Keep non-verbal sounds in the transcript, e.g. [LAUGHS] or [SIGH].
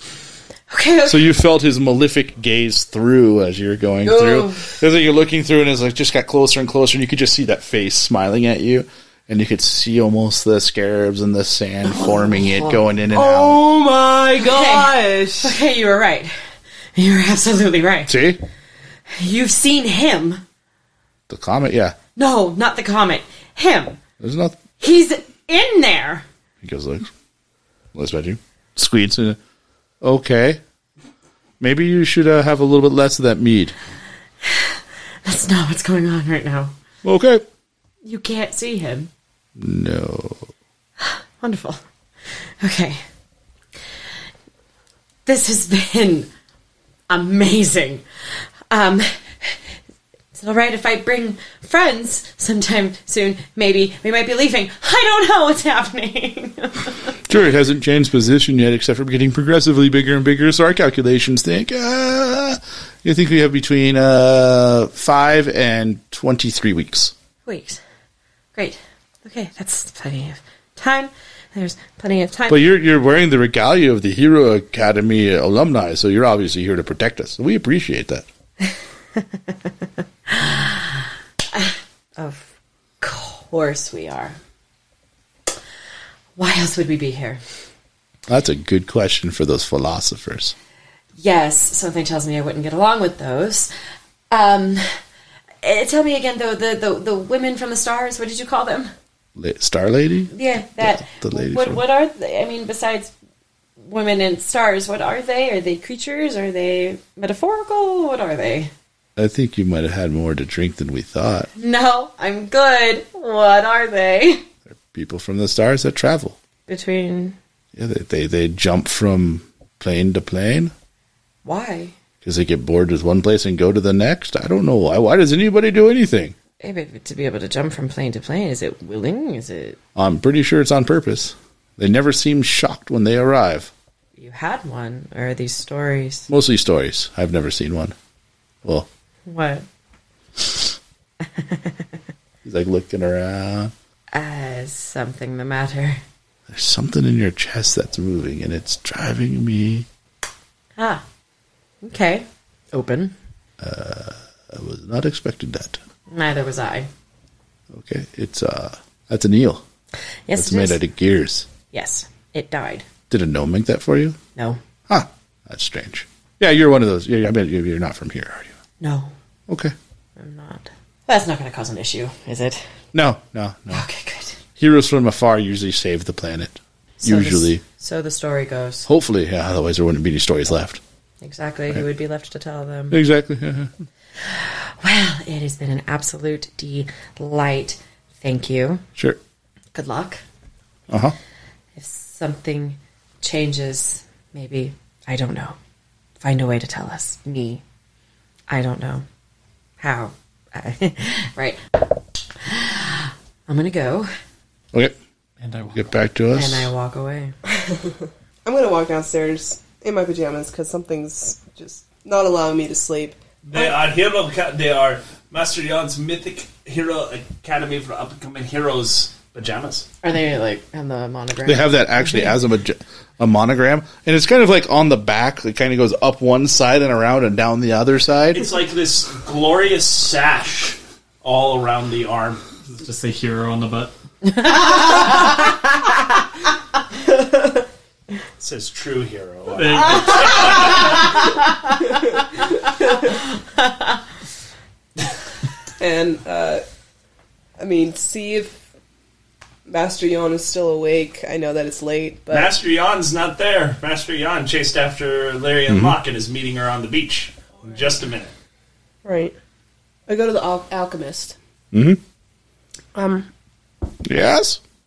Okay, okay. So you felt his malefic gaze through as you're going through. As you're looking through, and it's like just got closer and closer, and you could just see that face smiling at you, and you could see almost the scarabs and the sand forming it, going in and out. Oh, my gosh! okay, you were right. You were absolutely right. See, You've seen him. The comet, yeah. No, not the comet. Him. There's nothing. He's in there. He goes like, "Less about you." Squeeds. And, okay, maybe you should uh, have a little bit less of that mead. That's not what's going on right now. Okay. You can't see him. No. Wonderful. Okay. This has been amazing. Um, is it all right if I bring friends sometime soon? Maybe we might be leaving. I don't know what's happening. [LAUGHS] Sure, it hasn't changed position yet, except for getting progressively bigger and bigger. So our calculations think uh, you think we have between uh, five and twenty-three weeks. Wait. Great. Okay, that's plenty of time. There's plenty of time. But you're you're wearing the regalia of the Hero Academy alumni, so you're obviously here to protect us. We appreciate that. Of course we are. Why else would we be here? That's a good question for those philosophers. Yes, something tells me I wouldn't get along with those. Um, eh, tell me again, though, the, the, the women from the stars, what did you call them? La- Star Lady, Yeah, that. the lady. what, from- what are they? I mean, besides women and stars, what are they? Are they creatures? Are they metaphorical? What are they? I think you might have had more to drink than we thought. No, I'm good. What are they? People from the stars that travel. Between. Yeah, they they, they jump from plane to plane Why? because they get bored with one place and go to the next. I don't know why. Why does anybody do anything? Eh, but to be able to jump from plane to plane, is it willing? Is it. I'm pretty sure it's on purpose. They never seem shocked when they arrive. You had one, or are these stories? Mostly stories. I've never seen one. Well, What? he's like looking around. Uh, something the matter. There's something in your chest that's moving and it's driving me. Ah. Okay. Open. I was not expecting that. Neither was I. Okay, it's uh, that's an eel. Yes, it's it made is. out of gears. Yes, it died. Did a gnome make that for you? No. Huh. That's strange. Yeah, you're one of those. Yeah, I bet you- you're not from here, are you? No, Okay. I'm not. That's not going to cause an issue, is it? No, no, no. Okay, good. Heroes from afar usually save the planet. So the- usually, so the story goes. hopefully, yeah. Otherwise, there wouldn't be any stories left. Exactly. Who would be left to tell them? Exactly. Well, it has been an absolute delight. Thank you. sure. Good luck. Uh huh. If something changes, maybe, I don't know. Find a way to tell us. Me. I don't know. How? [LAUGHS] I- right. I'm going to go. Okay. And I will. Get back to us. And I walk away. I'm gonna walk downstairs in my pajamas because something's just not allowing me to sleep. They are hero. Ca- They are Master Jan's Mythic Hero Academy for up and coming heroes pajamas. Are they like on the monogram? They have that actually as a, maj- a monogram, and it's kind of like on the back. It kind of goes up one side and around and down the other side. It's like this glorious sash all around the arm. Just say hero on the butt. [LAUGHS] It says "True [LAUGHS] Hero." And uh, I mean, see if Master Yon is still awake. I know that it's late, but Master Jan's not there. Master Jan chased after Larry Mm-hmm. and Locke and is meeting her on the beach in just a minute. right. I go to the al- alchemist. Mm-hmm. Um, Yes.